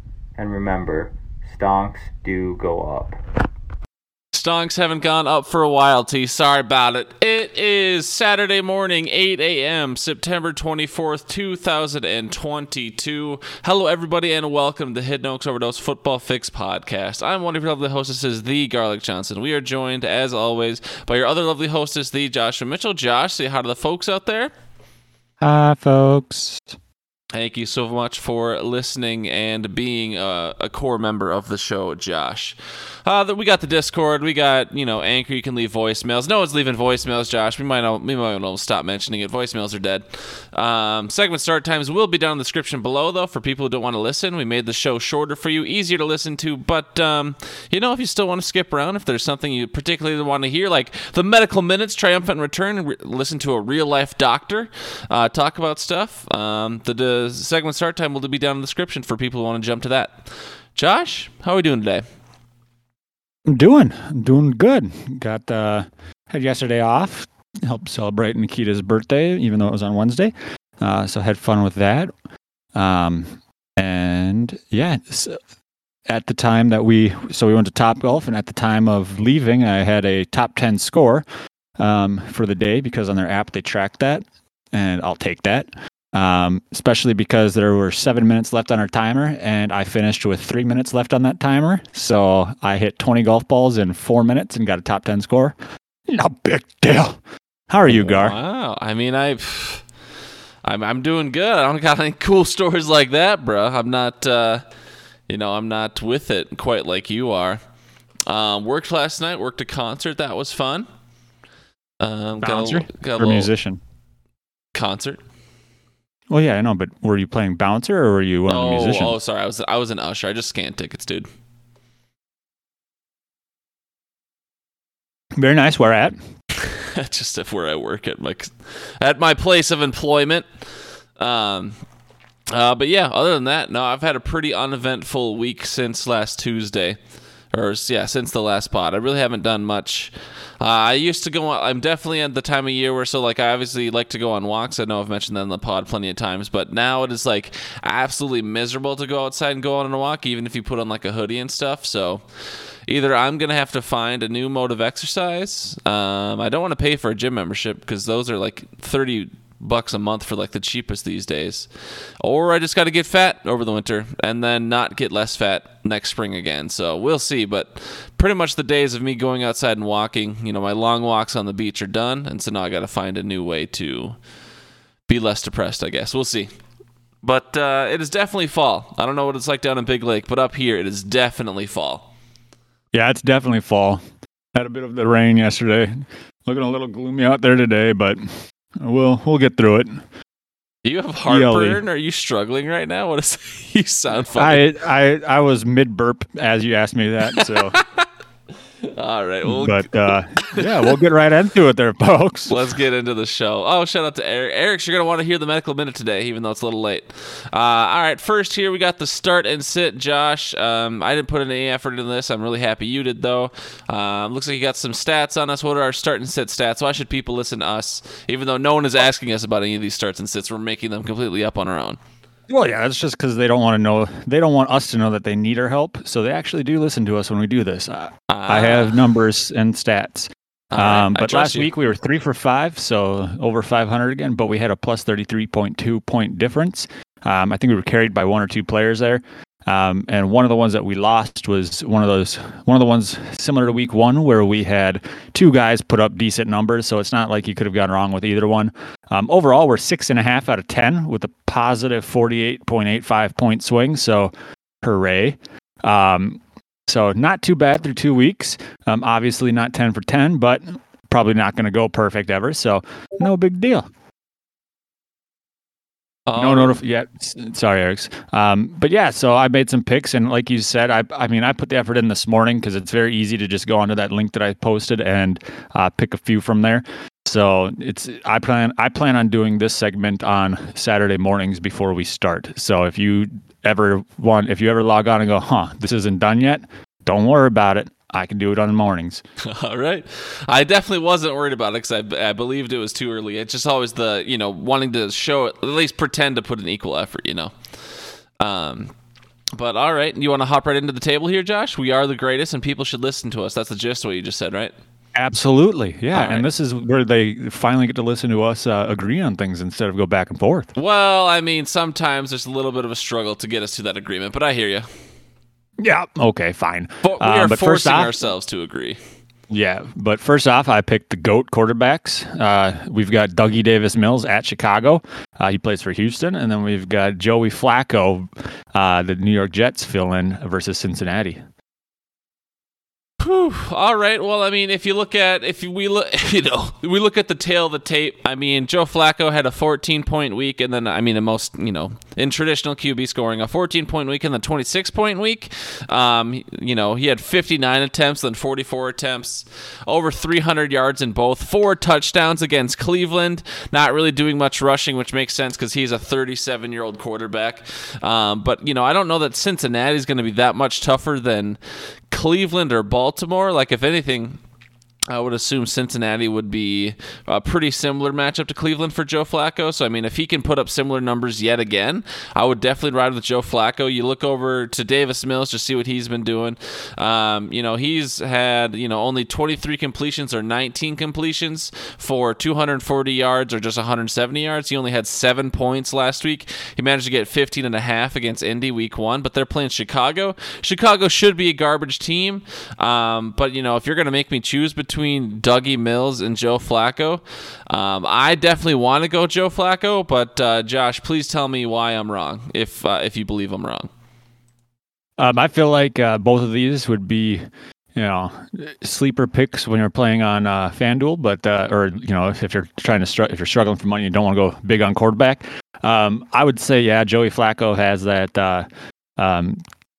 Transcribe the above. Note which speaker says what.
Speaker 1: and remember, stonks do go up.
Speaker 2: Stonks haven't gone up for a while, T. Sorry about it. It is Saturday morning, 8 a.m., September 24th, 2022. Hello, everybody, and welcome to Hidden Oaks Overdose Football Fix podcast. I'm one of your lovely hostesses, the Garlic Johnson. We are joined, as always, by your other lovely hostess, the Joshua Mitchell. Josh, say hi to the folks out there.
Speaker 3: Hi, folks.
Speaker 2: Thank you so much for listening and being a, a core member of the show, Josh. Uh, we got the Discord. We got you know Anchor. You can leave voicemails. No one's leaving voicemails, Josh. We might we might almost stop mentioning it. Voicemails are dead. Um, segment start times will be down in the description below, though, for people who don't want to listen. We made the show shorter for you, easier to listen to. But um, you know, if you still want to skip around, if there's something you particularly want to hear, like the medical minutes, triumphant return, re- listen to a real life doctor uh, talk about stuff. Um, the, the segment start time will be down in the description for people who want to jump to that. Josh, how are we doing today?
Speaker 3: I'm doing, I'm doing good. Got uh, had yesterday off. Helped celebrate Nikita's birthday, even though it was on Wednesday. Uh, so had fun with that. Um, and yeah, so at the time that we, so we went to Top Golf, and at the time of leaving, I had a top ten score um, for the day because on their app they track that, and I'll take that um, especially because there were seven minutes left on our timer, and I finished with three minutes left on that timer. So I hit 20 golf balls in four minutes and got a top 10 score. No big deal. How are you, Gar?
Speaker 2: Wow. I mean, I, I'm I'm doing good. I don't got any cool stories like that, bro. I'm not, uh, you know, I'm not with it quite like you are. Um, worked last night. Worked a concert. That was fun.
Speaker 3: Um, got a, got a musician?
Speaker 2: Concert.
Speaker 3: Well, yeah, I know, but were you playing bouncer or were you one
Speaker 2: oh,
Speaker 3: of the musicians?
Speaker 2: Oh, sorry, I was I was an usher. I just scanned tickets, dude.
Speaker 3: Very nice. Where at?
Speaker 2: just if where I work at my at my place of employment. Um, uh, but yeah, other than that, no, I've had a pretty uneventful week since last Tuesday or yeah, since the last pod. I really haven't done much. Uh, I used to go. I'm definitely at the time of year where so like I obviously like to go on walks. I know I've mentioned that in the pod plenty of times, but now it is like absolutely miserable to go outside and go on a walk, even if you put on like a hoodie and stuff. So either I'm gonna have to find a new mode of exercise. Um, I don't want to pay for a gym membership because those are like thirty bucks a month for like the cheapest these days. Or I just got to get fat over the winter and then not get less fat next spring again. So we'll see. But pretty much the days of me going outside and walking, you know, my long walks on the beach are done. And so now I got to find a new way to be less depressed, I guess. We'll see. But uh, it is definitely fall. I don't know what it's like down in Big Lake, but up here it is definitely fall.
Speaker 3: Yeah, it's definitely fall. Had a bit of the rain yesterday. Looking a little gloomy out there today, but We'll we'll get through it.
Speaker 2: Do you have heartburn? Are you struggling right now? What is you sound funny?
Speaker 3: I I I was mid burp as you asked me that, so
Speaker 2: All right.
Speaker 3: Well, but uh, yeah, we'll get right into it there, folks.
Speaker 2: Let's get into the show. Oh, shout out to Eric. Eric, you're going to want to hear the medical minute today, even though it's a little late. Uh, all right. First, here we got the start and sit. Josh, um, I didn't put any effort into this. I'm really happy you did, though. Um, looks like you got some stats on us. What are our start and sit stats? Why should people listen to us, even though no one is asking us about any of these starts and sits? We're making them completely up on our own.
Speaker 3: Well, yeah, that's just because they don't want to know. They don't want us to know that they need our help. So they actually do listen to us when we do this. Uh, I have ah. numbers and stats. Um, but last you. week we were three for five, so over 500 again. But we had a plus 33.2 point difference. Um, I think we were carried by one or two players there. Um, and one of the ones that we lost was one of those, one of the ones similar to week one where we had two guys put up decent numbers. So it's not like you could have gone wrong with either one. Um, overall, we're six and a half out of 10 with a positive 48.85 point swing. So hooray. Um, so not too bad through two weeks. Um, obviously not 10 for 10, but probably not going to go perfect ever. So no big deal. Um, no notif- yeah. Sorry, Eric's. Um, but yeah, so I made some picks, and like you said, I I mean I put the effort in this morning because it's very easy to just go onto that link that I posted and uh, pick a few from there. So it's I plan I plan on doing this segment on Saturday mornings before we start. So if you ever want if you ever log on and go, huh, this isn't done yet, don't worry about it. I can do it on mornings.
Speaker 2: All right. I definitely wasn't worried about it because I, I believed it was too early. It's just always the, you know, wanting to show it, at least pretend to put an equal effort, you know. Um, but all right, you want to hop right into the table here, Josh? We are the greatest, and people should listen to us. That's the gist of what you just said, right?
Speaker 3: Absolutely, yeah. Right. And this is where they finally get to listen to us uh, agree on things instead of go back and forth.
Speaker 2: Well, I mean, sometimes there's a little bit of a struggle to get us to that agreement, but I hear you.
Speaker 3: Yeah. Okay. Fine.
Speaker 2: But we are um, but forcing off, ourselves to agree.
Speaker 3: Yeah, but first off, I picked the GOAT quarterbacks. Uh, we've got Dougie Davis Mills at Chicago. Uh, he plays for Houston. And then we've got Joey Flacco, uh, the New York Jets fill in versus Cincinnati.
Speaker 2: Whew. All right. Well, I mean, if you look at if we look, you know, we look at the tail of the tape. I mean, Joe Flacco had a 14 point week, and then I mean, the most you know in traditional QB scoring, a 14 point week and the 26 point week. Um, you know, he had 59 attempts, then 44 attempts, over 300 yards in both, four touchdowns against Cleveland. Not really doing much rushing, which makes sense because he's a 37 year old quarterback. Um, but you know, I don't know that Cincinnati is going to be that much tougher than Cleveland or Baltimore. Like, if anything, I would assume Cincinnati would be a pretty similar matchup to Cleveland for Joe Flacco. So, I mean, if he can put up similar numbers yet again, I would definitely ride with Joe Flacco. You look over to Davis Mills, just see what he's been doing. Um, you know, he's had, you know, only 23 completions or 19 completions for 240 yards or just 170 yards. He only had seven points last week. He managed to get 15 and a half against Indy week one, but they're playing Chicago. Chicago should be a garbage team. Um, but, you know, if you're going to make me choose between between Dougie Mills and Joe Flacco. Um, I definitely want to go Joe Flacco, but uh, Josh, please tell me why I'm wrong. If uh, if you believe I'm wrong,
Speaker 3: um, I feel like uh, both of these would be you know sleeper picks when you're playing on uh, FanDuel, but uh, or you know if you're trying to str- if you're struggling for money, you don't want to go big on quarterback. Um, I would say yeah, Joey Flacco has that uh, um,